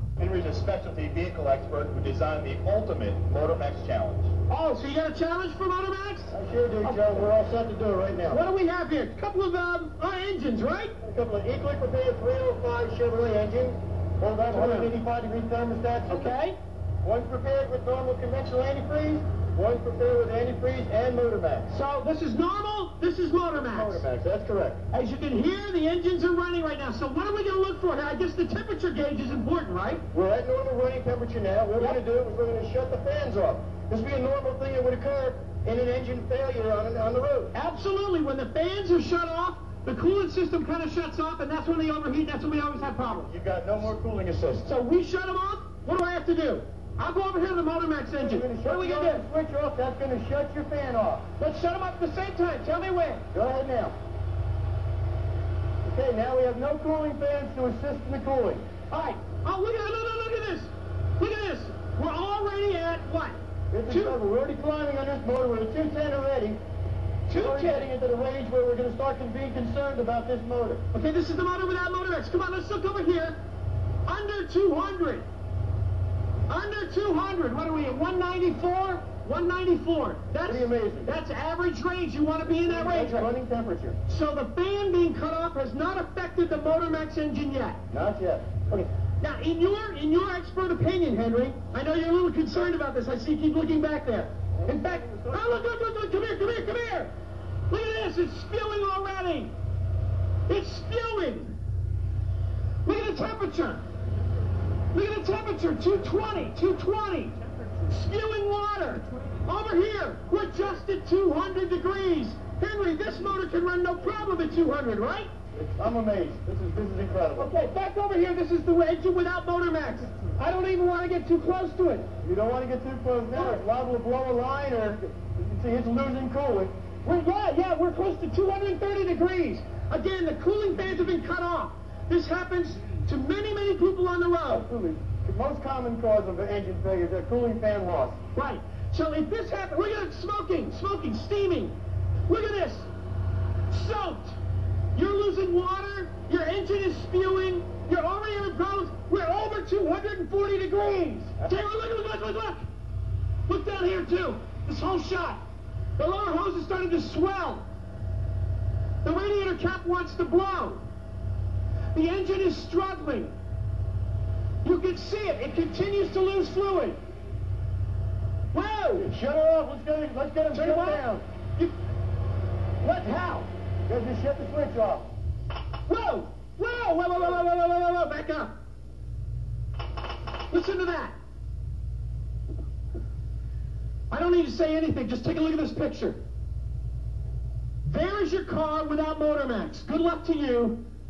a specialty vehicle expert who designed the ultimate Motormax challenge. Oh, so you got a challenge for Motormax? I sure do, Joe. We're all set to do it right now. What do we have here? A couple of um, uh, engines, right? A couple of equally prepared 305 Chevrolet engines. One of 185 degree thermostats. Okay. One's prepared with normal conventional antifreeze. One's prepared with antifreeze and Motormax. So this is normal, this is Motormax. Motormax, that's correct. As you can hear, the engines are running right now. So what are we going to look for here? I guess the temperature gauge is important, right? We're at normal running temperature now. What we're going to do is we're going to shut the fans off. This would be a normal thing that would occur in an engine failure on, on the road. Absolutely. When the fans are shut off, the coolant system kind of shuts off, and that's when they overheat. That's when we always have problems. You've got no more cooling assist. So we shut them off. What do I have to do? I'll go over here to the Motormax engine. We're What are we going to do? switch off. That's going to shut your fan off. Let's shut them up at the same time. Tell me when. Go ahead now. Okay, now we have no cooling fans to assist in the cooling. All right. Oh, look at look, look, at this. Look at this. We're already at what? This Two- is over. We're already climbing on this motor. We're at 210 already. We're already 210. getting into the range where we're going to start being concerned about this motor. Okay, this is the motor without Motormax. Come on, let's look over here. Under 200. Under 200. What are we at? 194? 194. That's Pretty amazing. That's average range. You want to be in that range. That's running temperature. So the fan being cut off has not affected the Motormax engine yet. Not yet. Okay. Now, in your in your expert opinion, Henry, I know you're a little concerned about this. I see you keep looking back there. In fact, oh, look, look, look, look, come here, come here, come here. Look at this, it's spewing already. It's spewing. Look at the temperature. Look at the temperature, 220, 220. Spewing water. Over here, we're just at 200 degrees. Henry, this motor can run no problem at 200, right? I'm amazed. This is this is incredible. Okay, back over here. This is the engine without motor max. I don't even want to get too close to it. You don't want to get too close now. It's liable to blow a line or you can see it's losing coolant. We're, yeah, yeah, we're close to 230 degrees. Again, the cooling fans have been cut off. This happens to many, on the road. The most common cause of engine failure is a cooling fan loss. Right. So if this happens, look at it smoking, smoking, steaming. Look at this. Soaked. You're losing water. Your engine is spewing. You're already having problems. We're over 240 degrees. Taylor, look, look, look, look, look. Look down here, too. This whole shot. The lower hose is starting to swell. The radiator cap wants to blow. The engine is struggling. Can see it. It continues to lose fluid. Whoa! Shut her off. Let's get him, let's get him Turn shut down. You, what? How? Just shut the switch off. Whoa! Whoa! Whoa! Whoa! Whoa! Whoa! Whoa! Whoa! Whoa! Whoa! Back up! Listen to that. I don't need to say anything. Just take a look at this picture. There is your car without Motormax. Good luck to you.